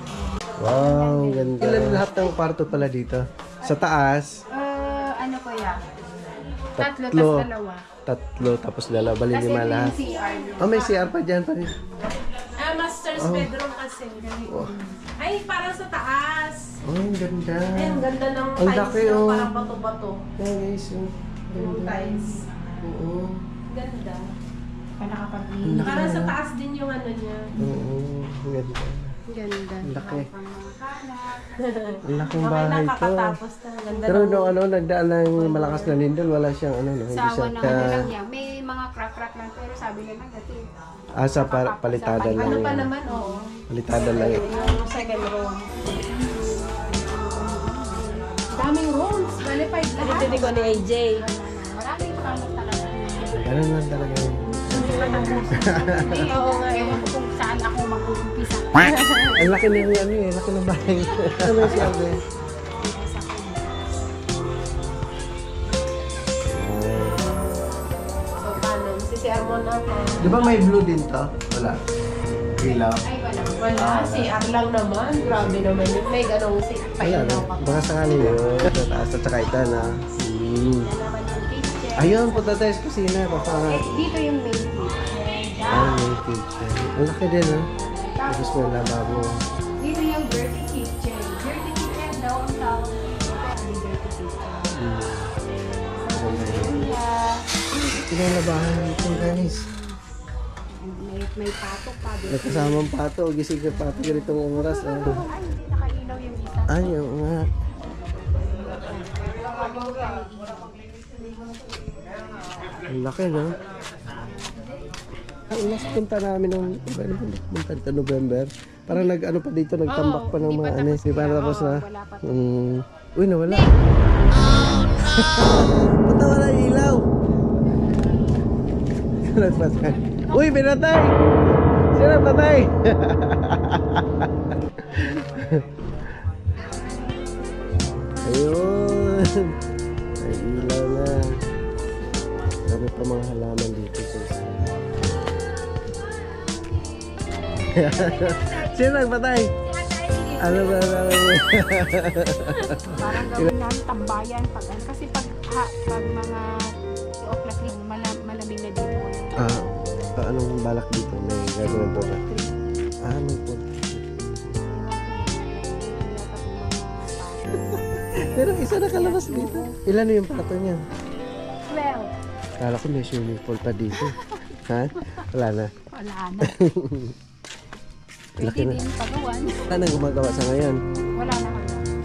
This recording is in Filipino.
Wow, ganda. Ilan lahat ng kwarto pala dito? Sa taas, Uh, ano ko ya? Tatlo, Tatlo. tas dalawa. tatlo, tapos dalawa, bali Tapos lima lahat. yung CR. Oh, may CR pa dyan pa rin. Ah, master's bedroom kasi. Ay, parang sa taas. Oh, ang ganda. Ay, ang ganda ng Ang tiles laki, oh. parang bato-bato. Yeah, guys, oh. Yung tiles. Oo. Ganda. Pa nakapag Ang laki, Parang sa taas din yung ano niya. Oo, ang ganda. Ganda. Ang laki. Ang laking bahay to. nakakatapos na. Ganda Pero ng- nung ano, nagdaan ng malakas na lindol, wala siyang ano, no, hindi Sa siya awan ng ano lang yan. May mga crack-crack lang. Pero sabi nila dati. Ah, sa pa- palitada lang Ano pa naman, oo. Palitada lang yun. Yung second room. Daming rooms. Bale, five lahat. Ko ni AJ. Maraming kalat talaga. Ganun lang talaga yun. Oo nga, eh. Kung saan ako mag-uumpisa. Ang laki na yung ano eh, laki ng bahay. ano yung sabi? Na ako. Di ba may blue din to? Wala. Ilaw. Ay, wala. Wala, CR lang naman. Grabe naman yun. May ganong si Ayan, painaw pa. baka sakali yun. Sa taas at saka ito na. Hmm. Ayun, punta tayo sa kusina. Baka Eh, dito yung main kitchen. Ay, may kitchen. Ang laki din ah. Tapos may lababo. Dito yung dirty kitchen. Dirty kitchen daw ang tawag. Ano dirty kitchen? Hmm. Yun. Yeah. Pinalabahan dito guys. May, may patok pa dito. May kasamang pato. Gising ka pato ganitong oras. Ah. Ay, hindi nakailaw yung isa. Ay, oo nga. Ang laki, no? Ang last punta namin iba na punta dito November. Parang nag, ano pa dito, nagtambak pa ng mga ano. Di pa tapos na. Mm. Uy, nawala. Ba't nawala yung ilaw? Nagpatay? Uy, pinatay! Sino nagpatay? Ayun. Ay, ilaw na. Dami pa mga halaman dito, guys. Sino nagpatay? Ano ba namin? Parang gawin namin tambayan pag ano. Kasi pag, ha, pag mga o'clock rin, mala, malamig na dito. ah, ah, anong balak dito? May gagawin po ba? Ah, may po. Pero isa nakalabas dito. Ilan na yung plato niya? Kala ko may swimming pool pa dito. ha? Wala na. wala na. Laki Pwede na. din pagawan. Wala nang gumagawa sa ngayon. Wala na kami.